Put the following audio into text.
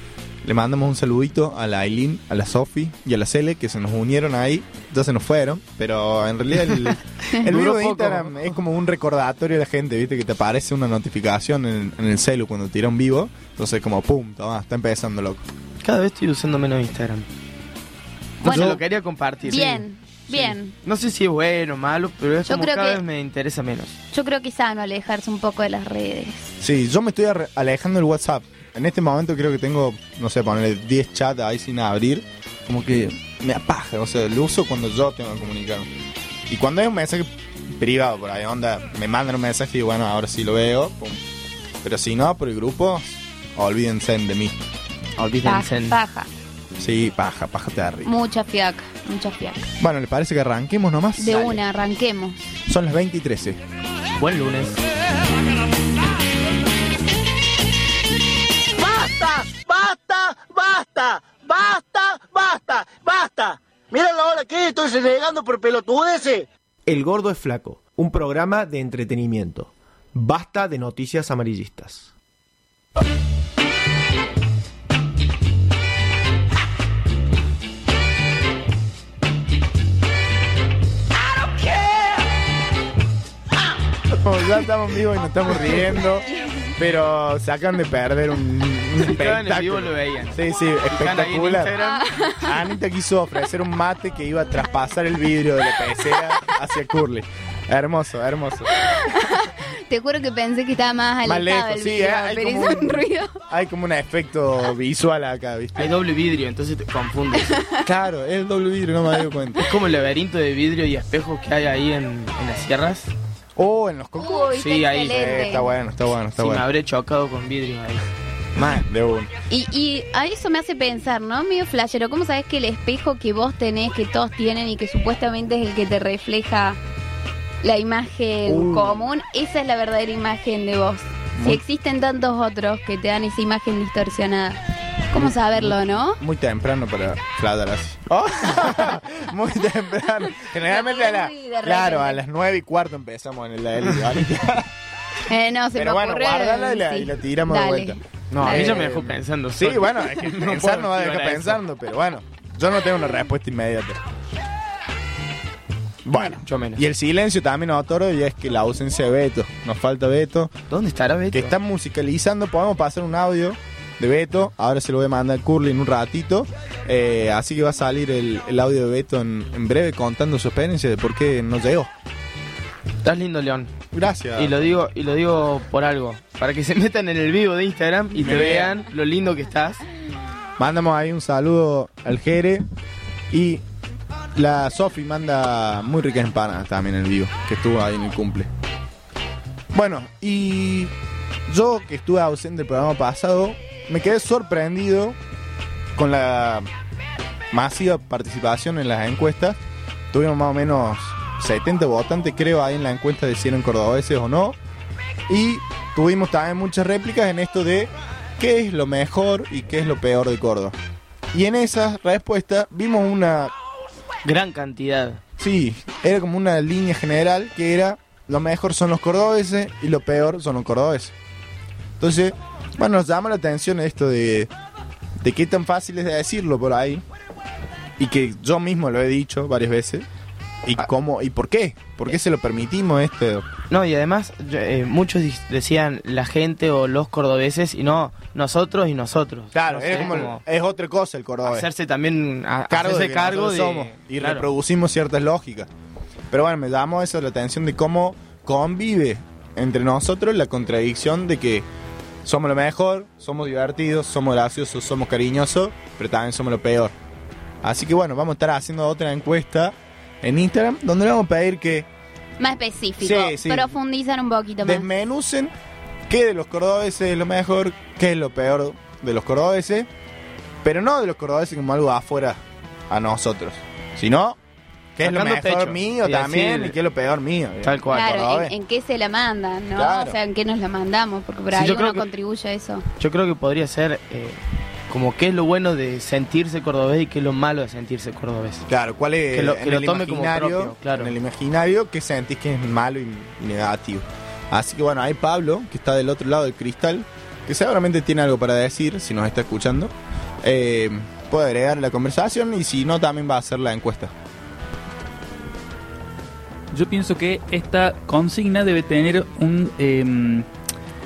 Le mandamos un saludito a la Aileen, a la Sofi y a la Cele que se nos unieron ahí. Ya se nos fueron, pero en realidad el, el vivo de. Instagram es como un recordatorio a la gente, ¿viste? Que te aparece una notificación en, en el celu cuando tira un vivo. Entonces, como pum, toma, está empezando loco. Cada vez estoy usando menos Instagram. Bueno, Yo lo quería compartir. Bien, Sí. bien. No sé si es bueno o malo, pero es Yo como creo cada que- vez me interesa menos. Yo creo que es sano alejarse un poco de las redes. Sí, yo me estoy alejando del WhatsApp. En este momento creo que tengo, no sé, ponerle 10 chats ahí sin abrir. Como que me apaga, o sea, lo uso cuando yo tengo que comunicarme. Y cuando hay un mensaje privado por ahí, onda, me mandan un mensaje y bueno, ahora sí lo veo. pum. Pero si no, por el grupo, olvídense de mí. Olvídense. Paja. Sí, paja, paja te arriba. Mucha fiaca, mucha fiaca. Bueno, ¿le parece que arranquemos nomás? De Dale. una, arranquemos. Son las 20 y 13. Buen lunes. ¡Basta! ¡Basta! ¡Basta! ¡Basta! ¡Basta! ¡Basta! Mira la hora que estoy renegando por pelotudeces. El Gordo es Flaco, un programa de entretenimiento. Basta de noticias amarillistas. Ya estamos vivos y nos estamos riendo. Pero se acaban de perder un, un Si estaban en vivo espectáculo. lo veían. Sí, sí, espectacular. Anita quiso ofrecer un mate que iba a traspasar el vidrio de la pecera hacia Curly. Hermoso, hermoso. Te juro que pensé que estaba más Más alejado lejos, el sí, video, hay pero como hizo un un- ruido. Hay como un efecto visual acá, ¿viste? Hay doble vidrio, entonces te confundes. Claro, es el doble vidrio, no me había cuenta. es como el laberinto de vidrio y espejos que hay ahí en, en las sierras. Oh, en los cocos. Uy, Sí, ahí, excelente. Eh, está bueno, está bueno, está si me bueno. habré chocado con vidrio ahí. Más de uno. Y, y a eso me hace pensar, ¿no? Medio flashero. ¿Cómo sabes que el espejo que vos tenés, que todos tienen y que supuestamente es el que te refleja la imagen Uh. común, esa es la verdadera imagen de vos? Si Muy- existen tantos otros que te dan esa imagen distorsionada, ¿cómo saberlo, no? Muy temprano para fladar así. Oh, muy temprano. Generalmente a la, claro, a las nueve y cuarto empezamos en el de Eh, no, se Pero me bueno, ocurrió. guárdala y la, sí. y la tiramos de vuelta. No, a mí Eh, ya me dejó pensando. Sí, bueno, es que No pensar no va a dejar pensando, pero bueno, yo no tengo una respuesta inmediata. Bueno, menos. y el silencio también otro y es que la ausencia de Beto, nos falta Beto, ¿Dónde estará Beto? que está musicalizando, podemos pasar un audio de Beto, ahora se lo voy a mandar a Curly en un ratito, eh, así que va a salir el, el audio de Beto en, en breve contando su experiencia de por qué no llegó. Estás lindo, León. Gracias. Y lo digo y lo digo por algo. Para que se metan en el vivo de Instagram y Me te vean. vean lo lindo que estás. Mandamos ahí un saludo al Jere. Y la Sofi manda muy ricas empanadas también en el vivo, que estuvo ahí en el cumple. Bueno, y yo que estuve ausente del programa pasado, me quedé sorprendido con la masiva participación en las encuestas. Tuvimos más o menos 70 votantes, creo, ahí en la encuesta de si eran cordobeses o no. Y tuvimos también muchas réplicas en esto de qué es lo mejor y qué es lo peor de Córdoba. Y en esa respuesta vimos una, Gran cantidad. sí, era como una línea general que era lo mejor son los cordobeses y lo peor son los cordobeses. Entonces, bueno, nos llama la atención esto de, de qué tan fácil es de decirlo por ahí. Y que yo mismo lo he dicho varias veces. Y cómo, y por qué, por qué se lo permitimos esto. No, y además eh, muchos decían la gente o los cordobeses y no nosotros y nosotros. Claro, No es, sé, como, como es otra cosa el cordobés. hacerse también a, cargo hacerse de cargo de somos y claro. reproducimos ciertas lógicas. Pero bueno, me llamó eso la atención de cómo convive entre nosotros la contradicción de que somos lo mejor, somos divertidos, somos graciosos, somos cariñosos, pero también somos lo peor. Así que bueno, vamos a estar haciendo otra encuesta en Instagram donde le vamos a pedir que Más específico. Sí, sí. Profundizar un poquito más. desmenucen qué de los cordobeses es lo mejor, qué es lo peor de los cordobeses, pero no de los cordobeses como algo afuera a nosotros, sino qué es lo mejor pecho. mío Y también decir- y qué es lo peor mío. Tal cual. Claro, en, en qué se la mandan, ¿no? Claro. O sea, en qué nos la mandamos, porque por Sí, ahí creo uno que- contribuye a eso. Yo creo que podría ser eh, como qué es lo bueno de sentirse cordobés y qué es lo malo de sentirse cordobés. Claro, ¿cuál es Que lo- en que lo el tome como imaginario, propio, claro. en el imaginario que sentís que es malo y negativo? Así que bueno, hay Pablo, que está del otro lado del cristal, que seguramente tiene algo para decir, si nos está escuchando. Eh, puede agregar la conversación y si no, también va a hacer la encuesta. Yo pienso que esta consigna debe tener un, eh,